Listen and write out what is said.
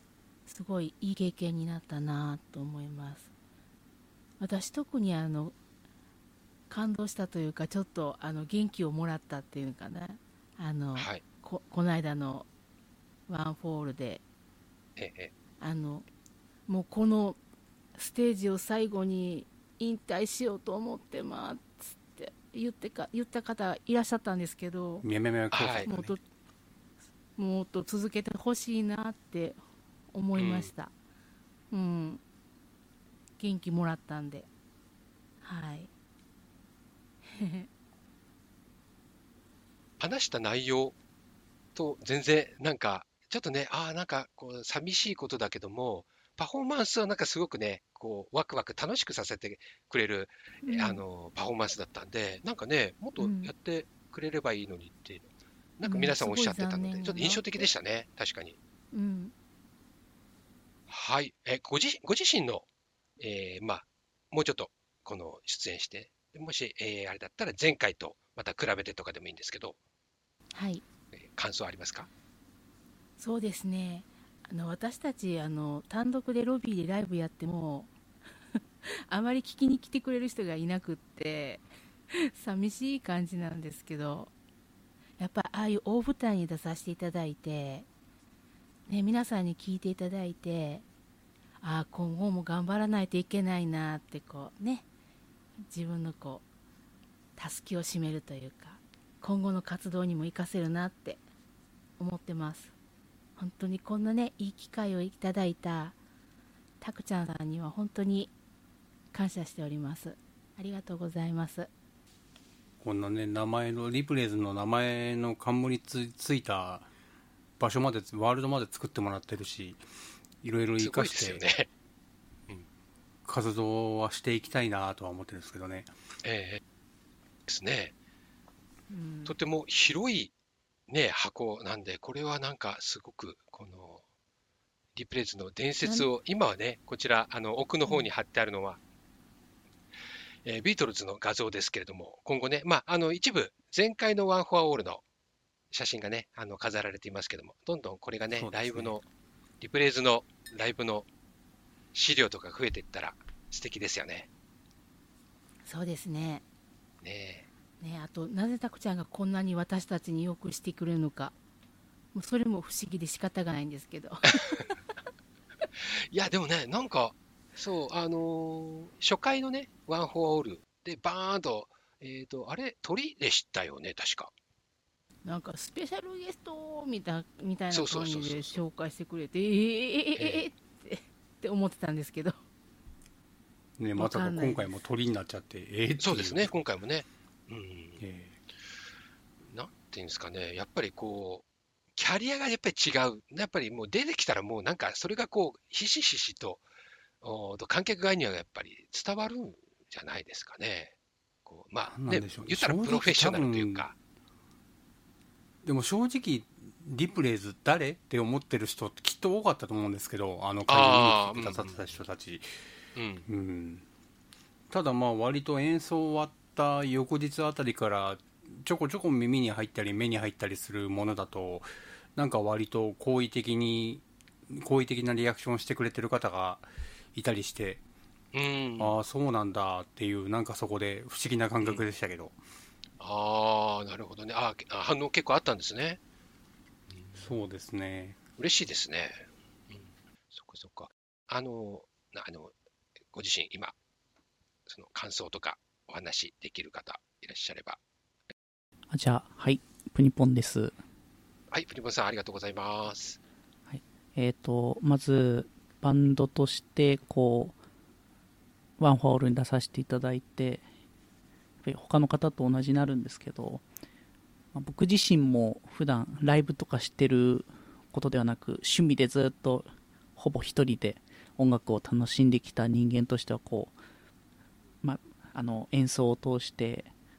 すごいいい経験になったなと思います。私特にあの感動したというかちょっとあの元気をもらったっていうのかなあの、はい。ここの間のワンフォールで。ええ、あのもうこのステージを最後に引退しようと思ってますって言ってか言った方いらっしゃったんですけどもっともっと続けてほしいなって思いました、うん元気もらったんで。はい。話した内容と全然なんか、ちょっとね、ああ、なんかこう、寂しいことだけども、パフォーマンスはなんかすごくね、こう、ワクワク楽しくさせてくれる、うん。あの、パフォーマンスだったんで、なんかね、もっとやってくれればいいのにって、なんか皆さんおっしゃってたので、うんちょっと印象的でしたね、確かに。うん。はい。え、ご自ご自身の、えーまあ、もうちょっと、この出演して、もし、えーあれだったら前回とまた比べてとかでもいいんですけど、はい。えー感想ありますか？そうですね。あの私たちあの単独でロビーでライブやっても あまり聞きに来てくれる人がいなくって寂しい感じなんですけどやっぱりああいう大舞台に出させていただいて、ね、皆さんに聞いていただいてあ今後も頑張らないといけないなってこうね。自分のこうたすきを締めるというか今後の活動にも活かせるなって思ってます。本当にこんなねいい機会をいただいたたくちゃんさんには本当に感謝しております。ありがとうございます。こんなね名前のリプレイズの名前の冠つついた場所までワールドまで作ってもらってるしいろいろ生かしてですよね。活動はしていきたいなとは思ってるんですけどね。ええですね。うん。とても広いね、箱なんで、これはなんかすごく、この、リプレイズの伝説を、今はね、こちら、あの、奥の方に貼ってあるのは、えービートルズの画像ですけれども、今後ね、まあ、あの、一部、前回のワン・フォア・オールの写真がね、あの、飾られていますけども、どんどんこれがね、ね。ライブの、リプレイズのライブの資料とか増えていったら素敵ですよね。そうですねねねあとなぜタクちゃんがこんなに私たちによくしてくれるのかもうそれも不思議で仕方がないんですけど いや、でもね、なんか、そう、あのー初回のね、ワン・フォア・オールで、バーンと、えっ、と、あれ、鳥でしたよね、確か。なんかスペシャルゲストみたみたいなそうそう感じで紹介してくれてえー、えー、えー、えーってって思ってたんですけどねまさか今回も鳥になっちゃってええっていうそうですね、今回もね。うん。えなんていうんですかね、やっぱりこう、キャリアがやっぱり違う。やっぱりもう出てきたらもうなんか、それがこう、ひしひしと、おーと観客側にはやっぱり伝わるんじゃないですかね。こうまあ、ね言ったらプロフェッショナルというか。でも正直リプレイズ誰って思ってる人ってきっと多かったと思うんですけどあの会に来てくださってた人たち、うん。うん、ただまあ割と演奏終わった翌日あたりからちょこちょこ耳に入ったり目に入ったりするものだとなんか割と好意的に好意的なリアクションしてくれてる方がいたりして、うん。ああそうなんだっていうなんかそこで不思議な感覚でしたけど、ああ、なるほどね。あーあ反応結構あったんですね。そうですね嬉しいですね。うん、そっかそっか。あの、なあの、ご自身今、その感想とかお話できる方いらっしゃれば。あじゃあ、はい、プニポンです。はい、プリモンさんありがとうございます。えっ、と、まず、バンドとして、こう、ワンフォールに出させていただいて、ぱり他の方と同じになるんですけど、まあ僕自身も普段ライブとかしてることではなく、趣味でずっとほぼ一人で音楽を楽しんできた人間としては、こう、まあ、あの、演奏を通して、